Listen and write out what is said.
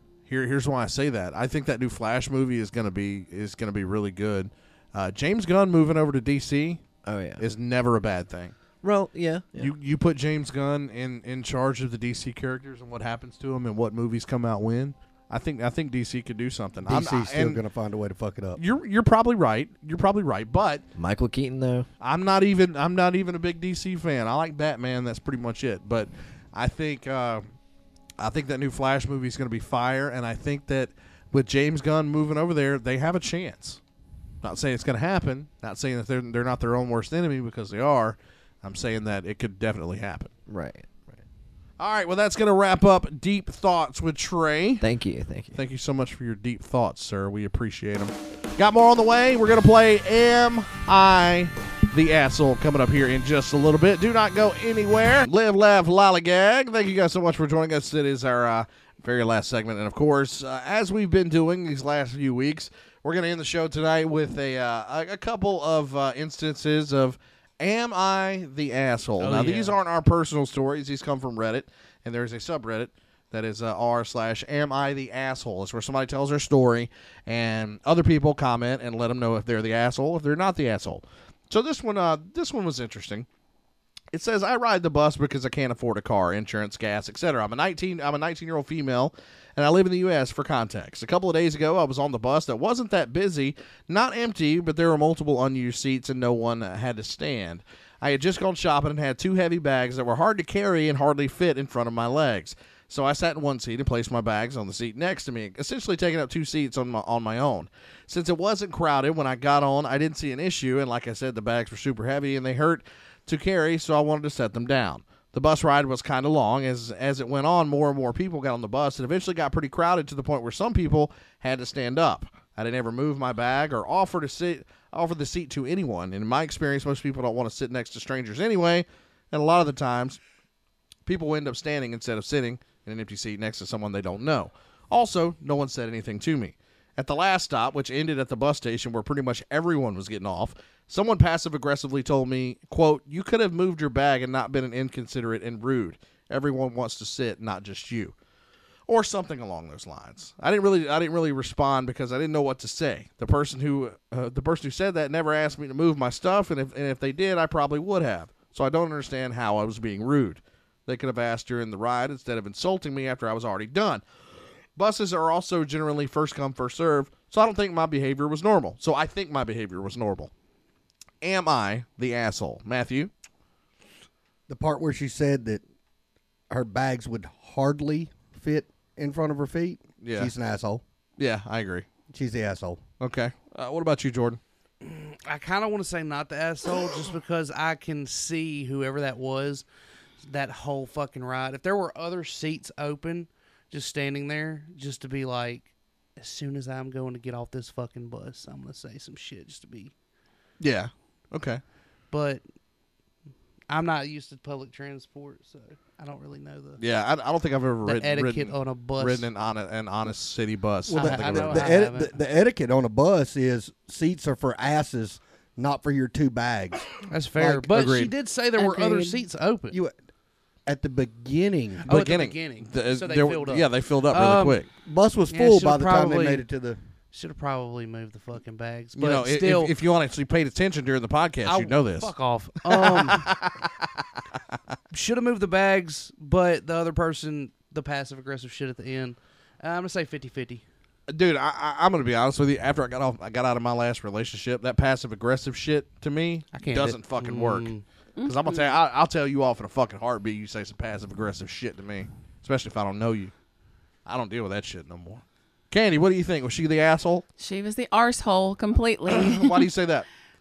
Here here's why I say that. I think that new Flash movie is gonna be is gonna be really good. Uh, James Gunn moving over to DC Oh yeah. is never a bad thing. well, yeah. yeah. You you put James Gunn in in charge of the DC characters and what happens to them and what movies come out when. I think I think DC could do something. I'm- I- DC's still and gonna find a way to fuck it up. You're you're probably right. You're probably right, but Michael Keaton though. I'm not even I'm not even a big DC fan. I like Batman. That's pretty much it. But I think uh, I think that new Flash movie is going to be fire, and I think that with James Gunn moving over there, they have a chance. Not saying it's going to happen. Not saying that they're they're not their own worst enemy because they are. I'm saying that it could definitely happen. Right. Right. All right. Well, that's going to wrap up deep thoughts with Trey. Thank you. Thank you. Thank you so much for your deep thoughts, sir. We appreciate them. Got more on the way. We're going to play Am I the Asshole coming up here in just a little bit. Do not go anywhere. Live, laugh, lollygag. Thank you guys so much for joining us. It is our uh, very last segment. And of course, uh, as we've been doing these last few weeks, We're going to end the show tonight with a uh, a, a couple of uh, instances of "Am I the asshole?" Oh, now yeah. these aren't our personal stories; these come from Reddit, and there is a subreddit that is uh, r slash "Am I the asshole?" It's where somebody tells their story, and other people comment and let them know if they're the asshole, if they're not the asshole. So this one, uh, this one was interesting. It says I ride the bus because I can't afford a car, insurance, gas, etc. I'm a 19 I'm a 19-year-old female and I live in the US for context. A couple of days ago, I was on the bus that wasn't that busy, not empty, but there were multiple unused seats and no one uh, had to stand. I had just gone shopping and had two heavy bags that were hard to carry and hardly fit in front of my legs. So I sat in one seat and placed my bags on the seat next to me, essentially taking up two seats on my on my own. Since it wasn't crowded when I got on, I didn't see an issue and like I said the bags were super heavy and they hurt to carry, so I wanted to set them down. The bus ride was kind of long as as it went on. More and more people got on the bus, and eventually got pretty crowded to the point where some people had to stand up. I didn't ever move my bag or offer to sit offer the seat to anyone. In my experience, most people don't want to sit next to strangers anyway, and a lot of the times people end up standing instead of sitting in an empty seat next to someone they don't know. Also, no one said anything to me. At the last stop, which ended at the bus station where pretty much everyone was getting off, someone passive aggressively told me, quote, You could have moved your bag and not been an inconsiderate and rude. Everyone wants to sit, not just you. Or something along those lines. I didn't really, I didn't really respond because I didn't know what to say. The person who, uh, the person who said that never asked me to move my stuff, and if and if they did, I probably would have. So I don't understand how I was being rude. They could have asked during the ride instead of insulting me after I was already done. Buses are also generally first come, first serve, so I don't think my behavior was normal. So I think my behavior was normal. Am I the asshole? Matthew? The part where she said that her bags would hardly fit in front of her feet. Yeah. She's an asshole. Yeah, I agree. She's the asshole. Okay. Uh, what about you, Jordan? I kind of want to say not the asshole, just because I can see whoever that was, that whole fucking ride. If there were other seats open, just standing there, just to be like, as soon as I'm going to get off this fucking bus, I'm gonna say some shit just to be. Yeah. Okay. But I'm not used to public transport, so I don't really know the, Yeah, I, I don't think I've ever the ridden, etiquette ridden, on a bus. ridden an, hon- an honest city bus. Well, I don't that- think I I've know ever- the, I eti- haven't. the, the etiquette on a bus is seats are for asses, not for your two bags. That's fair, Like, but she agreed. did say there were other Agreed. seats open. You at the beginning, oh, at the beginning, the- so they there- filled up. Yeah, they filled up really Um, quick. bus was Yeah, full should've by the time they probably- made it to the. Should have probably moved the fucking bags, but You know, i- if- still, if, you actually paid attention during the podcast, I- you'd know this. Fuck off. Um, should have moved the bags, but the other person, the passive aggressive shit at the end. Uh, I'm gonna say 50-50. dude, I, I, I'm gonna be honest with you. After I got off, I got out of my last relationship. That passive aggressive shit to me I can't doesn't do- fucking work. Mm. Because I'm gonna tell you, I, I'll tell you off in a fucking heartbeat. You say some passive aggressive shit to me, especially if I don't know you. I don't deal with that shit no more. Candy, what do you think? Was she the asshole? She was the arsehole completely. Uh, Why do you say that?